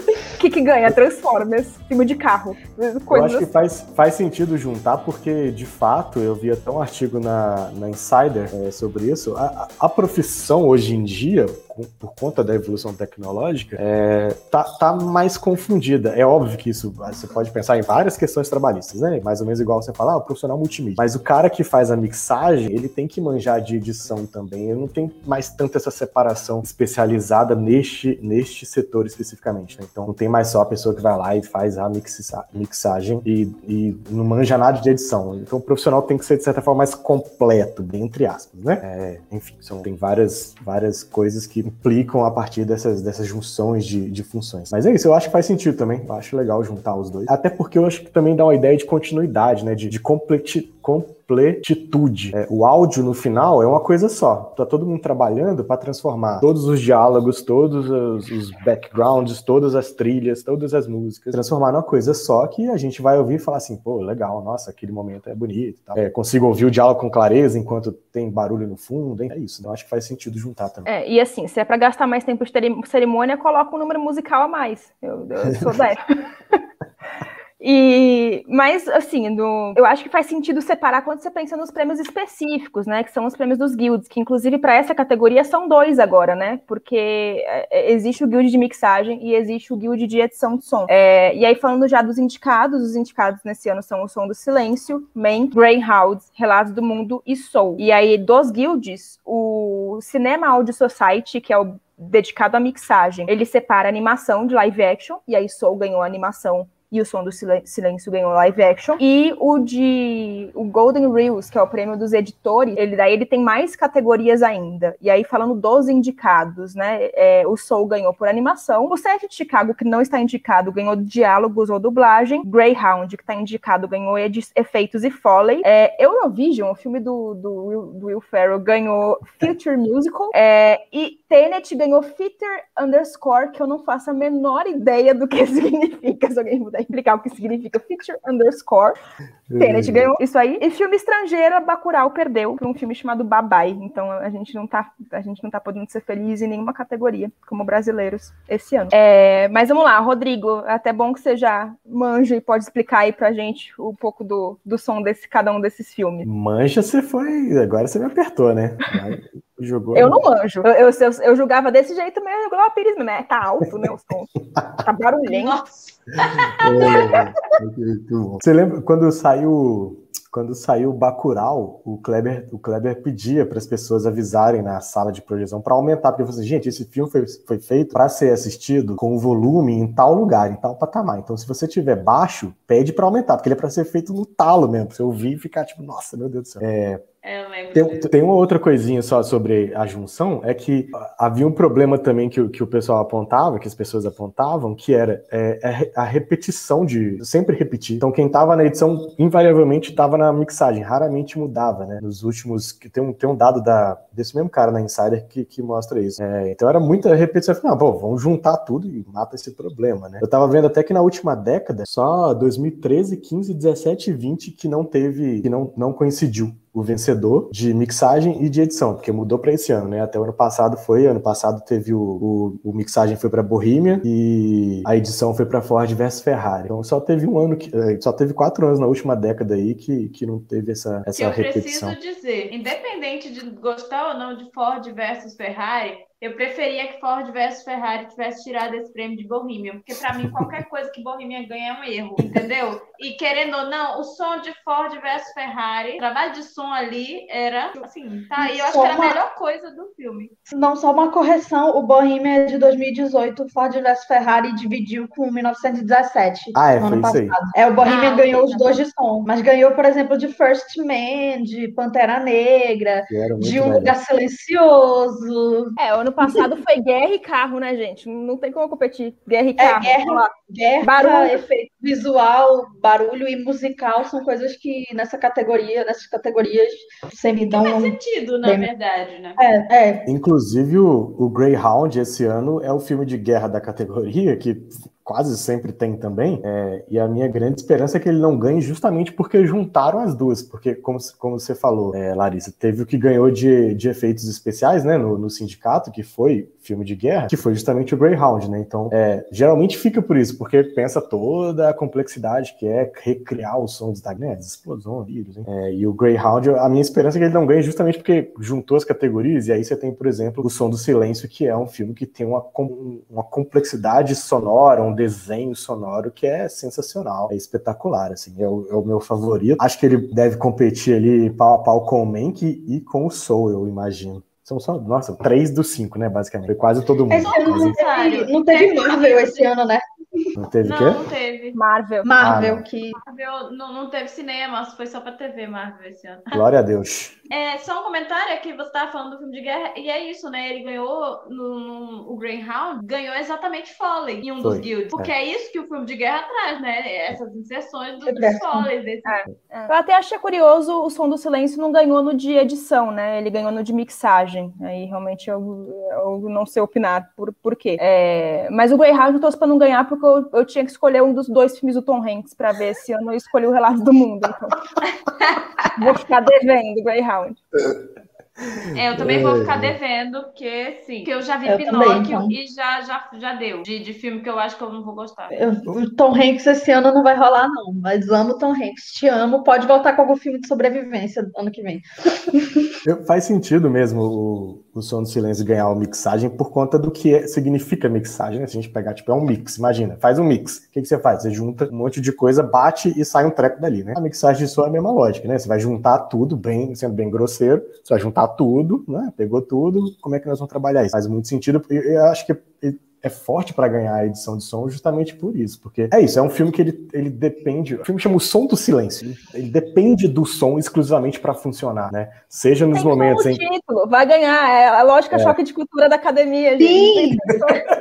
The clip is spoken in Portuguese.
O que, que ganha? Transformers, filme de carro. Coisas. Eu acho que faz, faz sentido juntar, porque de fato eu vi até um artigo na, na Insider é, sobre isso. A, a profissão hoje em dia, por conta da evolução tecnológica, é, tá, tá mais confundida. É óbvio que isso você pode pensar em várias questões trabalhistas, né? Mais ou menos igual você falar, ah, o profissional multimídia. Mas o cara que faz a mixagem, ele tem que manjar de edição também. Ele não tem mais tanto essa separação especializada neste, neste setor especificamente. Né? Então não tem mais só a pessoa que vai lá e faz a mixa, mixagem e, e não manja nada de edição. Então o profissional tem que ser, de certa forma, mais completo, bem entre aspas, né? É, enfim, são, tem várias, várias coisas que implicam a partir dessas, dessas junções de, de funções. Mas é isso, eu acho que faz sentido também. Eu acho legal juntar os dois. Até porque eu acho que também dá uma ideia de continuidade, né? De, de completitude. É, o áudio no final é uma coisa só. Tá todo mundo trabalhando para transformar todos os diálogos, todos os, os, backgrounds, todas as trilhas, todas as músicas, transformar numa coisa só que a gente vai ouvir e falar assim, pô, legal, nossa, aquele momento é bonito. Tá? É, consigo ouvir o diálogo com clareza enquanto tem barulho no fundo. É isso. Então acho que faz sentido juntar também. É, e assim, se é para gastar mais tempo de cerimônia, coloca um número musical a mais. Eu, eu sou. E, mas, assim, eu acho que faz sentido separar quando você pensa nos prêmios específicos, né? Que são os prêmios dos guilds, que inclusive para essa categoria são dois agora, né? Porque é, é, existe o guild de mixagem e existe o guild de edição de som. É, e aí, falando já dos indicados, os indicados nesse ano são o Som do Silêncio, Man, Greyhounds, Relatos do Mundo e Soul. E aí, dos guilds, o Cinema Audio Society, que é o dedicado à mixagem, ele separa animação de live action, e aí Soul ganhou animação e o Som do Silêncio ganhou live action. E o de o Golden Reels, que é o prêmio dos editores, ele daí ele tem mais categorias ainda. E aí, falando dos indicados, né? É, o Soul ganhou por animação. O Sete de Chicago, que não está indicado, ganhou diálogos ou dublagem. Greyhound, que está indicado, ganhou efeitos e foley. É, Eurovision, o filme do, do, do Will Ferrell, ganhou Future Musical. É, e Tenet ganhou Fitter Underscore, que eu não faço a menor ideia do que significa, se alguém puder explicar o que significa feature underscore. Tenet ganhou isso aí. E filme estrangeiro, a Bacurau perdeu por um filme chamado Babai. Então a gente não tá, a gente não tá podendo ser feliz em nenhuma categoria, como brasileiros, esse ano. É, mas vamos lá, Rodrigo, é até bom que você já manja e pode explicar aí pra gente um pouco do, do som desse cada um desses filmes. Manja, você foi. Agora você me apertou, né? Jogou. Eu não manjo. Eu, eu, eu, eu julgava desse jeito mesmo, igual a Pires, né? Tá alto, né? O som. Tá barulhento. Nossa. Você lembra quando saiu quando saiu Bacurau, o Kleber, o Kleber pedia para as pessoas avisarem na sala de projeção para aumentar, porque eu falei assim, gente, esse filme foi, foi feito para ser assistido com volume em tal lugar, em tal patamar. Então, se você tiver baixo, pede para aumentar, porque ele é para ser feito no talo mesmo, para você ouvir e ficar tipo, nossa, meu Deus do céu. É, é, tem, tem, uma outra coisinha só sobre a junção, é que havia um problema também que, que o pessoal apontava, que as pessoas apontavam, que era é, é a repetição de sempre repetir. Então quem estava na edição invariavelmente estava na mixagem, raramente mudava, né? Nos últimos, tem um, tem um dado da, desse mesmo cara na Insider que, que mostra isso. É, então era muita repetição. Eu falei, não, bom, vamos juntar tudo e mata esse problema, né? Eu tava vendo até que na última década, só 2013, 15, 17 e 20 que não teve, que não, não coincidiu o vencedor de mixagem e de edição, porque mudou para esse ano, né? Até o ano passado foi, ano passado teve o, o, o mixagem foi para Bohemia e a edição foi para Ford versus Ferrari. Então só teve um ano que eh, só teve quatro anos na última década aí que, que não teve essa essa Eu repetição. Eu preciso dizer, independente de gostar ou não de Ford versus Ferrari, eu preferia que Ford versus Ferrari tivesse tirado esse prêmio de Bohemian, porque para mim qualquer coisa que Bohemian ganha é um erro, entendeu? E querendo ou não, o som de Ford versus Ferrari, o trabalho de som ali era, assim, tá aí, eu acho que era a melhor coisa do filme. Não, só uma correção, o Bohemian é de 2018, Ford versus Ferrari dividiu com 1917, ah, é, no ano passado. É, o Bohemian ah, ganhou os dois de som, mas ganhou, por exemplo, de First Man, de Pantera Negra, de Um Lugar Silencioso. É, o ano passado foi guerra e carro, né, gente? Não tem como competir. Guerra e é, carro. É, guerra, guerra barulho. efeito visual, barulho e musical são coisas que nessa categoria, nessas categorias sempre dão. Faz sentido, na bem... verdade, né? É, é. Inclusive, o, o Greyhound esse ano é o filme de guerra da categoria que quase sempre tem também, é, e a minha grande esperança é que ele não ganhe justamente porque juntaram as duas, porque como, como você falou, é, Larissa, teve o que ganhou de, de efeitos especiais, né, no, no, sindicato, que foi filme de guerra, que foi justamente o Greyhound, né, então é, geralmente fica por isso, porque pensa toda a complexidade que é recriar os sons da né, explosão, vírus, é, e o Greyhound, a minha esperança é que ele não ganhe justamente porque juntou as categorias, e aí você tem, por exemplo, o Som do Silêncio, que é um filme que tem uma, uma complexidade sonora, um desenho sonoro que é sensacional, é espetacular, assim, é o, é o meu favorito. Acho que ele deve competir ali pau a pau com o Mank e com o Soul, eu imagino. São só, nossa, três dos cinco, né, basicamente. Foi quase todo mundo. Esse ano não, teve, não teve Marvel esse ano, né? Não teve não, quê? Não teve. Marvel. Marvel, ah, que. Marvel não, não teve cinema, foi só pra TV Marvel esse ano. Glória a Deus. É, só um comentário aqui, você estava falando do filme de guerra, e é isso, né? Ele ganhou no, no o Greyhound, ganhou exatamente Foley em um Foi, dos guilds. Porque é. é. isso que o filme de guerra traz, né? Essas inserções do, dos Foley. Desse... É, é. Eu até achei curioso o Som do Silêncio não ganhou no de edição, né? Ele ganhou no de mixagem. Aí realmente eu, eu não sei opinar por, por quê. É, mas o Greyhound eu torço pra não ganhar porque eu, eu tinha que escolher um dos dois filmes do Tom Hanks pra ver se eu não escolhi o Relato do Mundo. Então. Vou ficar devendo Greyhound. É, eu também vou ficar devendo, porque sim. Porque eu já vi eu Pinóquio também, então. e já, já, já deu. De, de filme que eu acho que eu não vou gostar. Eu, o Tom Hanks esse ano não vai rolar, não. Mas amo Tom Hanks. Te amo. Pode voltar com algum filme de sobrevivência ano que vem. Faz sentido mesmo o, o Som do Silêncio ganhar uma mixagem por conta do que significa mixagem. Né? Se a gente pegar, tipo, é um mix. Imagina, faz um mix. O que, que você faz? Você junta um monte de coisa, bate e sai um treco dali, né? A mixagem de som é a mesma lógica, né? Você vai juntar tudo, bem, sendo bem grosseiro, você vai juntar tudo, né? Pegou tudo, como é que nós vamos trabalhar isso? Faz muito sentido. Eu, eu acho que é forte para ganhar a edição de som justamente por isso, porque é isso, é um filme que ele, ele depende, o filme chama o som do silêncio, ele depende do som exclusivamente para funcionar, né? Seja nos Tem momentos em título, vai ganhar, é a lógica é. choque de cultura da academia, Sim.